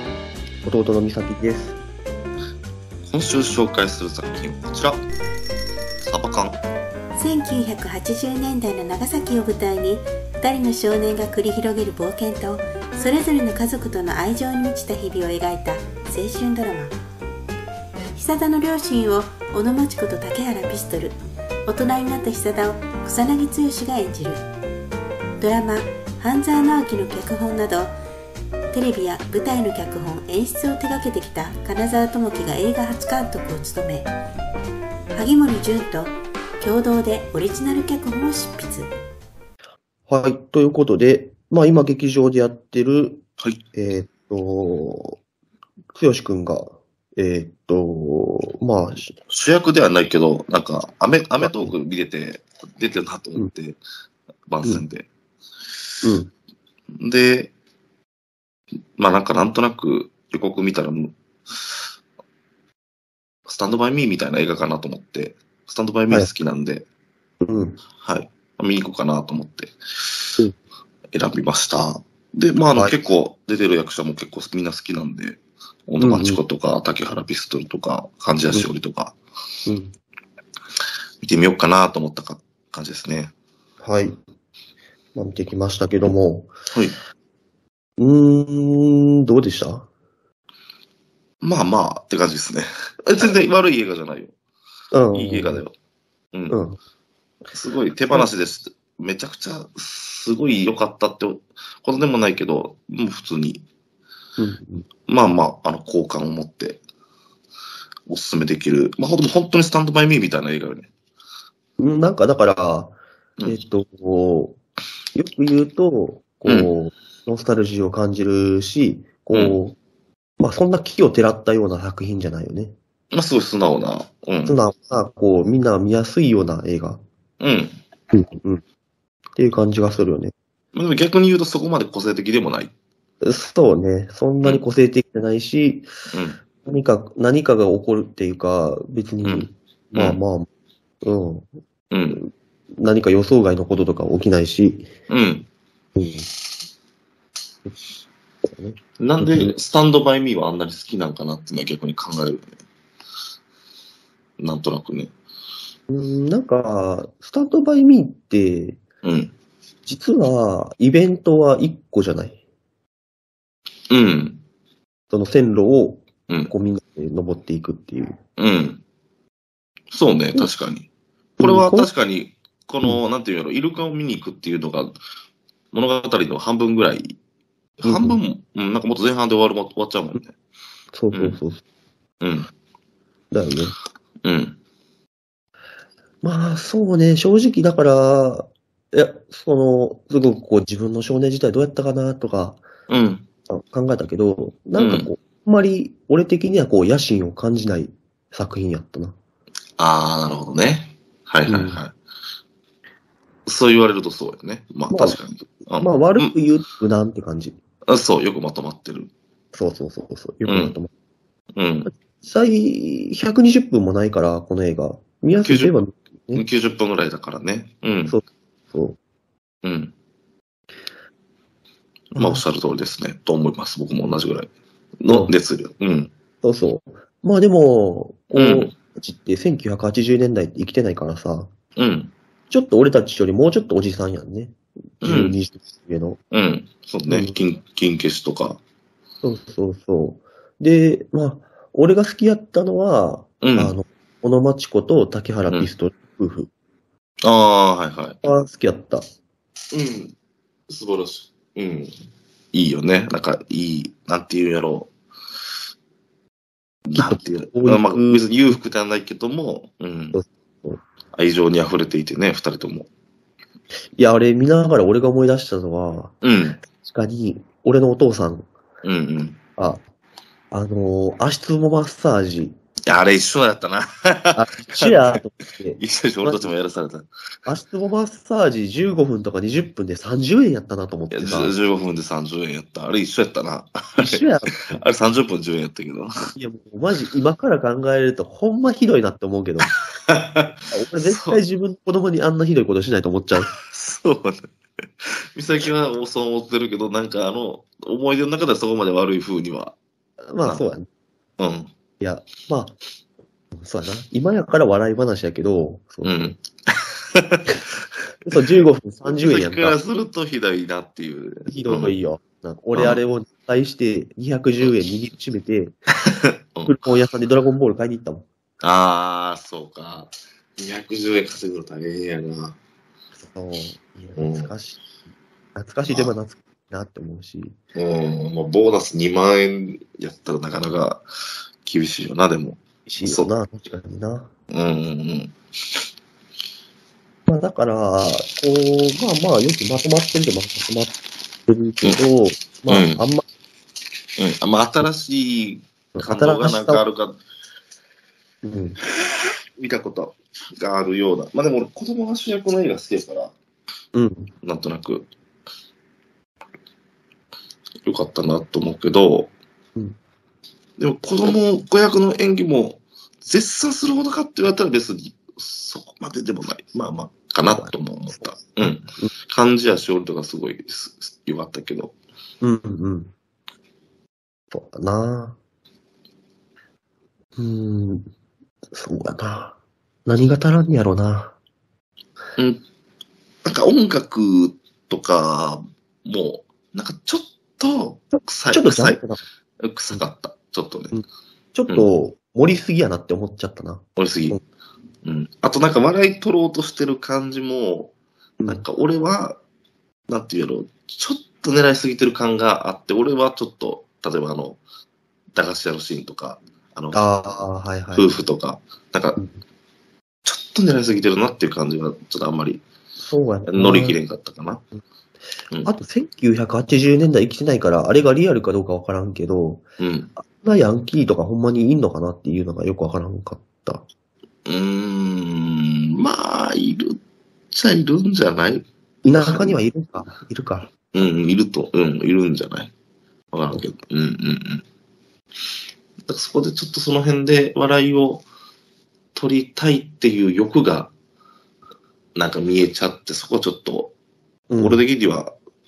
弟の美咲です。今週紹介する作品はこちらサバ缶1980年代の長崎を舞台に2人の少年が繰り広げる冒険とそれぞれの家族との愛情に満ちた日々を描いた青春ドラマ久田の両親を小野町子と竹原ピストル大人になった久田を草薙剛が演じるドラマ「半沢直樹」の脚本などテレビや舞台の脚本演出を手掛けてきた金沢智樹が映画初監督を務め萩森純と共同でオリジナル脚本を執筆はい。ということで、まあ今劇場でやってる、はいえーっと、つよしくんが、えーっと、まあ、し主役ではないけどなんかアメアメトーク見れて出てるなと思って、番宣で、うん。でまあなんかなんとなく予告見たらもうスタンドバイミーみたいな映画かなと思ってスタンドバイミー好きなんで、うん。はい。見に行こうかなと思ってうん、選びました。で、まあ、あの、はい結構、出てる役者も結構みんな好きなんで、小野町子とか、竹原ピストルとか、貫地谷しおりとか、うん。見てみようかなと思ったか感じですね。はい。まあ見てきましたけども、はい。うーん、どうでしたまあまあ、って感じですね。 全然悪い映画じゃないよ。うん。いい映画だ。よ。うん。うん。すごい手放しです。めちゃくちゃ、すごい良かったってことでもないけど、もう普通にうん。まあまあ、あの、好感を持って、おすすめできる。まあ、ほんと本当にスタンドバイミーみたいな映画よね。うんなんかだから、うんえーっと、こうよく言うと、こう、うノスタルジーを感じるし、こう、うまあそんな気をてらったような作品じゃないよね。まあ、すごい素直な。うん素。直な、こう、みんなが見やすいような映画。うん。うん、うん。っていう感じがするよね。まあ、でも逆に言うとそこまで個性的でもない。そうね。そんなに個性的じゃないし、何か、何かが起こるっていうか、別に、うんまあまあ、うん。うん。うん。何か予想外のこととか起きないし、うん。うん。なんで、スタンドバイミーはあんなに好きなんかなっていうのは逆に考えるよね。なんとなくね。うんなんか、スタートバイミーって、うん。実は、イベントは一個じゃない。うん。その線路をうん、こうみんなで登っていくっていう。うん。そうね、確かに。これは確かに、この、なんていうの、イルカを見に行くっていうのが、物語の半分ぐらい。うん半分も、うん、なんかもっと前半で終わるも、終わっちゃうもんね。そうそうそう。うん。だよね。うん。まあ、そうね、正直だから、いや、その、すごくこう自分の少年時代どうやったかなとかうん。あ考えたけど、なんかこう、あんまり俺的にはこう野心を感じない作品やったな。あー、なるほどね。はいはいはい。そう言われるとそうよね。まあ、まあ確かに。あまあ悪うんく言うと無難って感じ。あそう、よくまとまってる。そうそうそうそう。よくなと思う。うん。実際、120分もないから、この映画。見やすいといえば、うん90分ぐらいだからね。うん。そうそう。うん。まあ、おっしゃる通りですね。と思います。僕も同じぐらいの熱量。うん。そうそう。まあでも、こう、うんうちって1980年代って生きてないからさ、うん。ちょっと俺たちよりもうちょっとおじさんやんね。うん12時上の。うん。そうね。うん金、金消しとか。そうそうそう。で、まあ、俺が好きやったのは、うん。ああの、小野町子と竹原ピストル夫婦あー、はいはが好きやった。い。うん。素晴らしい。うん。いいよね。なんか、いい、なんていうんやろう。なんていうこういうまあ、別に裕福ではないけども、うんそうそう。愛情に溢れていてね、二人とも。いや、あれ見ながら俺が思い出したのは、うん。確かに、俺のお父さんうんうん。 が、あのー足つぼマッサージや、あれ一緒やったな。あ、一緒やと思って。一緒でしょ、俺たちもやらされた。い足つぼマッサージ15分とか20分で30円やったなと思っや、てさ。 15分で30円やった。あれ一緒やったな。一緒や。あれ30分10円やったけど。 いや、もうマジ今から考えるとほんまひどいなって思うけ ど。俺絶対自分の子供にあんなひどいことしないと思っちゃう。そうね。美咲はそう思ってるけど、なんかあの、思い出の中ではそこまで悪い風には。まあそうやね。うん。いや、まあ、そうやな。今やから笑い話やけど、そう,、うん。そう15分美30円やん咲からか。するとひどいなっていう。ひどいよ。なんか俺あれを対して210円握りしめ て、古本屋さんでドラゴンボール買いに行ったもん。ああ、そうか。210円稼ぐの大変やな。そう。いや懐かしい。懐かしいといえば懐かしいなって思うし。うん、まあ、ボーナス2万円やったらなかなか厳しいよな、でも。しいよな、確かにな。うんうんまあだから、こう、まあまあよくまとまってるとまとまってるけど、まあうんあんまうん。うん、あまあ、新しい感動が新しなんさかあは、るか、うん、見たことがあるような。まあでも俺子供が主役の映画好きやから、うん、なんとなく、よかったなと思うけど、うんでも子供子役の演技も絶賛するほどかって言われたら別にそこまででもない。まあまあ、かなとも思った。うん。感じやしおりとかすごいすす良かったけど。うん、うん。そうだな。うん、そうだな。何が足らんやろな。なんか音楽とかも、なんかちょっと臭い。ちょっと臭い残酷な、臭かった。ちょっとね。ちょっと盛りすぎやなって思っちゃったな。盛りすぎ。ううん。あとなんか笑い取ろうとしてる感じも、うんなんか俺は、なんていうの、ちょっと狙いすぎてる感があって、俺はちょっと、例えばあの、駄菓子屋のシーンとか、あの、ああ、はいはい。夫婦とか、なんかうん、ちょっと狙いすぎてるなっていう感じが、ちょっとあんまりそうやな。乗り切れんかったかな。うんあと1980年代生きてないから、あれがリアルかどうかわからんけど、うん。そんなヤンキーとかほんまにいんのかなっていうのがよくわからんかった。うーん、まあ、いるっちゃいるんじゃない田舎にはいるか、いるか。うん、いると、うん、いるんじゃないわからんけど。うん、うん、うん。だからそこでちょっとその辺で笑いを取りたいっていう欲が、なんか見えちゃって、そこちょっと、うん、俺的には、